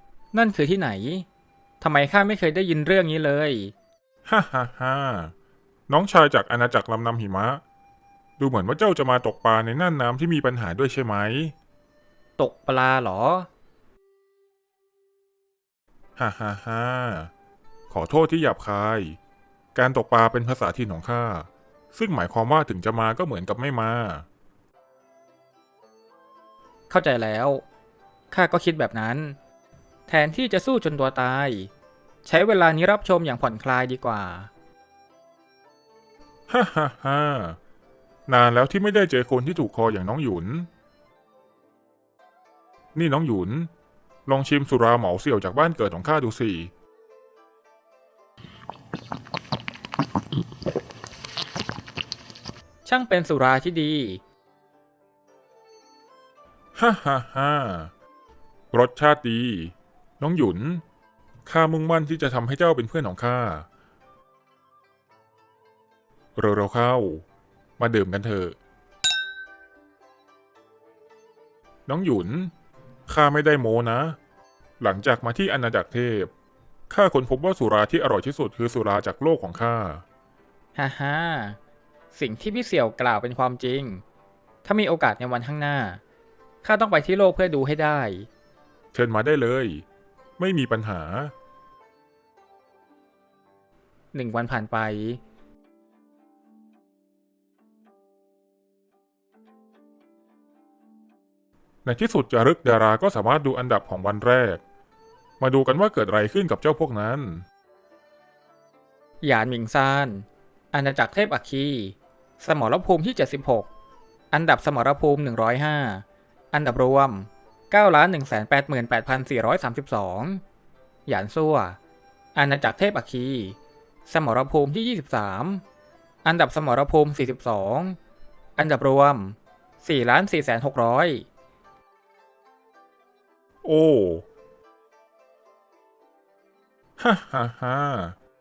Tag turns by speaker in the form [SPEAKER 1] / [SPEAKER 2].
[SPEAKER 1] นั่นคือที่ไหน ทำไมข้าไม่เคยได้ยินเรื่องนี้เลย
[SPEAKER 2] ฮ่าฮ่าฮ่าน้องชายจากอาณาจักรลำนำหิมะ ดูเหมือนว่าเจ้าจะมาตกปลาในน่านน้ำที่มีปัญหาด้วยใช่ไหม
[SPEAKER 1] ตกปลาเหรอ
[SPEAKER 2] ฮ่าฮ่าฮ่าขอโทษที่หยาบคาย การตกปลาเป็นภาษาถิ่นของข้า ซึ่งหมายความว่าถึงจะมาก็เหมือนกับไม่มา
[SPEAKER 1] เข้าใจแล้ว ข้าก็คิดแบบนั้น แทนที่จะสู้จนตัวตาย ใช้เวลานี้รับชมอย่างผ่อนคลายดีกว่า
[SPEAKER 2] ฮ่าฮ่าฮ่านานแล้วที่ไม่ได้เจอคนที่ถูกคออย่างน้องหยุน นี่น้องหยุน ลองชิมสุราเหมาเสี่ยวจากบ้านเกิดของข้าดูสิ
[SPEAKER 1] ช่างเป็นสุราที่ดี
[SPEAKER 2] ฮ่าฮ่าฮ่า รสชาติดี น้องหยุน ข้ามุ่งมั่นที่จะทำให้เจ้าเป็นเพื่อนของข้า เร็วๆเข้า มาดื่มกันเถอะ น้องหยุน ข้าไม่ได้โมนะ หลังจากมาที่อาณาจักรเทพ ข้าค้นพบว่าสุราที่อร่อยที่สุดคือสุราจากโลกของข้า
[SPEAKER 1] ฮ่าฮ่าสิ่งที่พี่เสี่ยวกล่าวเป็นความจริง ถ้ามีโอกาสในวันข้างหน้า ข้าต้องไปที่โลกเพื่อดูให้ได้
[SPEAKER 2] เชิญมาได้เลย ไม่มีปัญหา
[SPEAKER 1] หนึ่งวันผ่านไป
[SPEAKER 2] ในที่สุดจารึกดาราก็สามารถดูอันดับของวันแรก มาดูกันว่าเกิดอะไรขึ้นกับเจ้าพวกนั้น
[SPEAKER 1] หยานหมิงซาน อาณาจักรเทพอัคคี สมรภูมิที่ 76 อันดับสมรภูมิ 105 อันดับรวม 9,188,432 หยานซั่ว อาณาจักรเทพอัคคี สมรภูมิที่ 23 อันดับสมรภูมิ 42 อันดับรวม4,4,600
[SPEAKER 2] โอ้ฮ่าฮ่าฮ่า